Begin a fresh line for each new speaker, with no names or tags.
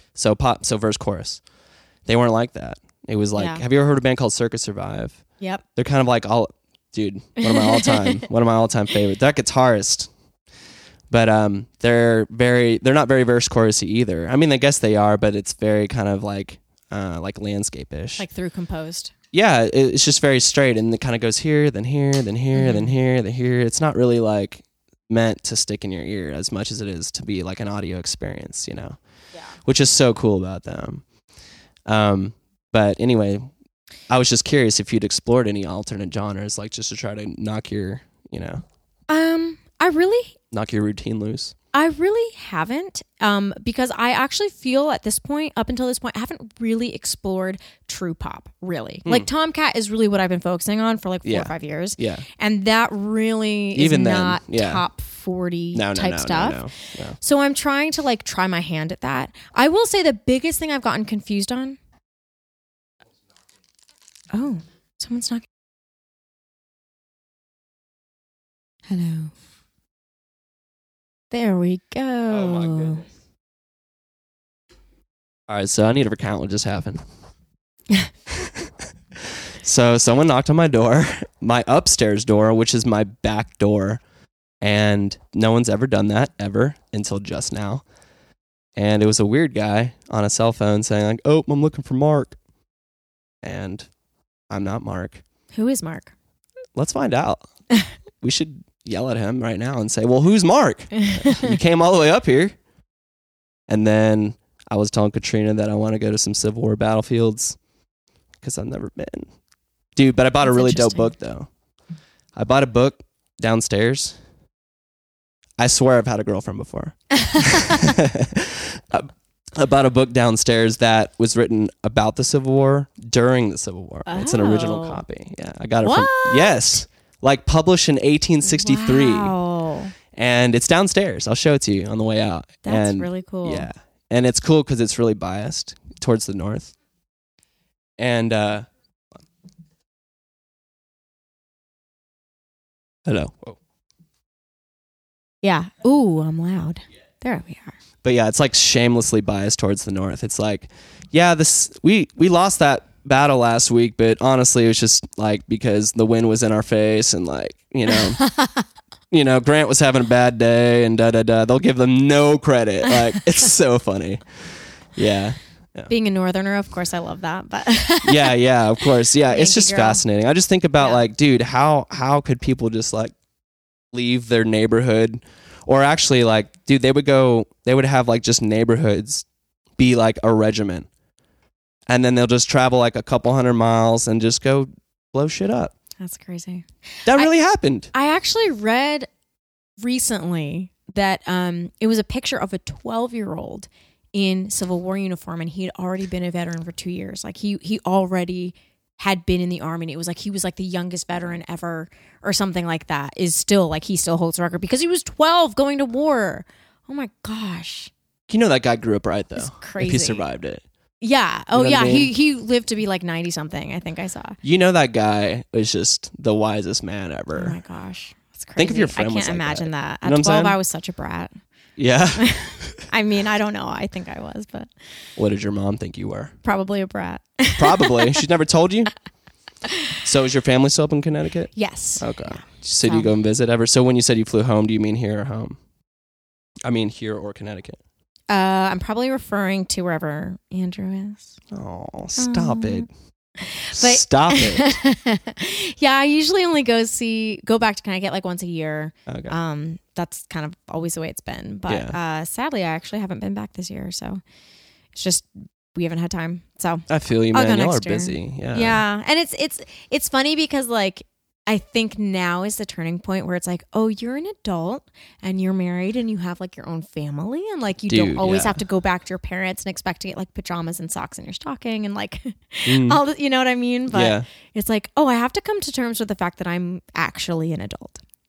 So pop, so verse chorus. They weren't like that. It was like,
Yeah.
have you ever heard of a band called Circus Survive?
Yep.
They're kind of like all, dude, one of my all time, one of my all time favorite. That guitarist, but um, they're very, they're not very verse chorusy either. I mean, I guess they are, but it's very kind of like, uh, like landscape ish
Like through composed.
yeah, it- it's just very straight, and it kind of goes here, then here, then here, then
Mm-hmm.
here, then here. It's not really like meant to stick in your ear as much as it is to be like an audio experience, you know.
Yeah.
Which is so cool about them. Um, but anyway, I was just curious if you'd explored any alternate genres, like just to try to knock your, you know,
Um, I really
knock your routine loose.
I really haven't, um, because I actually feel at this point, up until this point, I haven't really explored true pop, really. Like Tomcat is really what I've been focusing on for like four
Hmm. Yeah.
or five years.
Yeah.
And that really
Even
is
then,
not
yeah.
top 40
No, no,
type
no, no,
stuff.
no, no.
So I'm trying to like try my hand at that. I will say the biggest thing I've gotten confused on. Oh, someone's knocking. Hello. There we go.
Oh my goodness.
All right, so I need to recount what just happened. so someone knocked on my door, my upstairs door, which is my back door, and no one's ever done that ever until just now. And it was a weird guy on a cell phone saying like, "Oh, I'm looking for Mark," and I'm not Mark.
Who is Mark?
Let's find out. we should yell at him right now and say, "Well, who's Mark?" you came all the way up here. And then I was telling Katrina that I want to go to some Civil War battlefields because I've never been. Dude, but I bought a
That's
really dope
interesting.
book, though. I bought a book downstairs. I swear I've had a girlfriend before. I, I bought a book downstairs that was written about the Civil War during the Civil War. It's an original
Oh.
copy. Yeah, I got it
What?
from. Yes. Like published in 1863
Wow.
and it's downstairs. I'll show it to you on the way out.
That's
And-
really cool.
Yeah, and it's cool because it's really biased towards the north. And uh, hello,
Yeah. Ooh, I'm loud. There we are.
but yeah, it's like shamelessly biased towards the north. It's like, yeah, this we we lost that battle last week, but honestly, it was just like because the wind was in our face and like you know. You know, Grant was having a bad day and da da da. They'll give them no credit. Like, it's so funny. Yeah.
Being a northerner, of course, I love that. But
yeah, yeah, of course. Yeah, it's
Yankee
just
girl.
fascinating. I just think about
Yeah.
like, dude, how how could people just like leave their neighborhood or actually like, dude, they would go they would have like just neighborhoods be like a regiment. And then they'll just travel like a couple hundred miles and just go blow shit up.
that's crazy.
That
I-
really happened.
I actually read recently that um, it was a picture of a 12 year old in Civil War uniform, and he had already been a veteran for two years. Like he he already had been in the army. And it was like he was like the youngest veteran ever, or something like that. Is still like he still holds the record because he was 12 going to war. Oh my gosh.
You know that guy grew up right though.
It's
If he
crazy.
survived it.
Yeah. Oh
know what
yeah.
I
He
mean?
he lived to be like 90 something. I think I saw.
You know that guy is just the wisest man
Oh
ever.
my gosh. That's crazy.
Think if your friend
I
was
can't
like
imagine that.
You know what I'm
At 12
saying?
I was such a brat.
yeah.
I mean, I don't know. I think I was, but
what did your mom think you were?
probably a brat.
Probably. She's never told you. So is your family still up in Connecticut?
yes.
Okay. So do you go and visit ever? So when you said you flew home, do you mean here or home? I mean here or Connecticut.
Uh, I'm probably referring to wherever Andrew is.
Oh, stop
Aw.
it.
Um, But-
stop Ah, it.
yeah, I usually only go see go back to Connecticut like once a year.
Okay.
Um, that's kind of always the way it's been. But uh, sadly, I actually haven't been back this year, so it's just we haven't had time. So
I feel you,
I'll go
man. Y'all are
next year.
busy. Yeah.
yeah and it's it's it's funny because like i think now is the turning point where it's like oh you're an adult and you're married and you have like your own family and like you don't
Dude,
always
yeah.
have to go back to your parents and expect to get like pajamas and socks in your stocking and like
Mm.
all the, you know what i mean but
Yeah.
it's like oh i have to come to terms with the fact that i'm actually an adult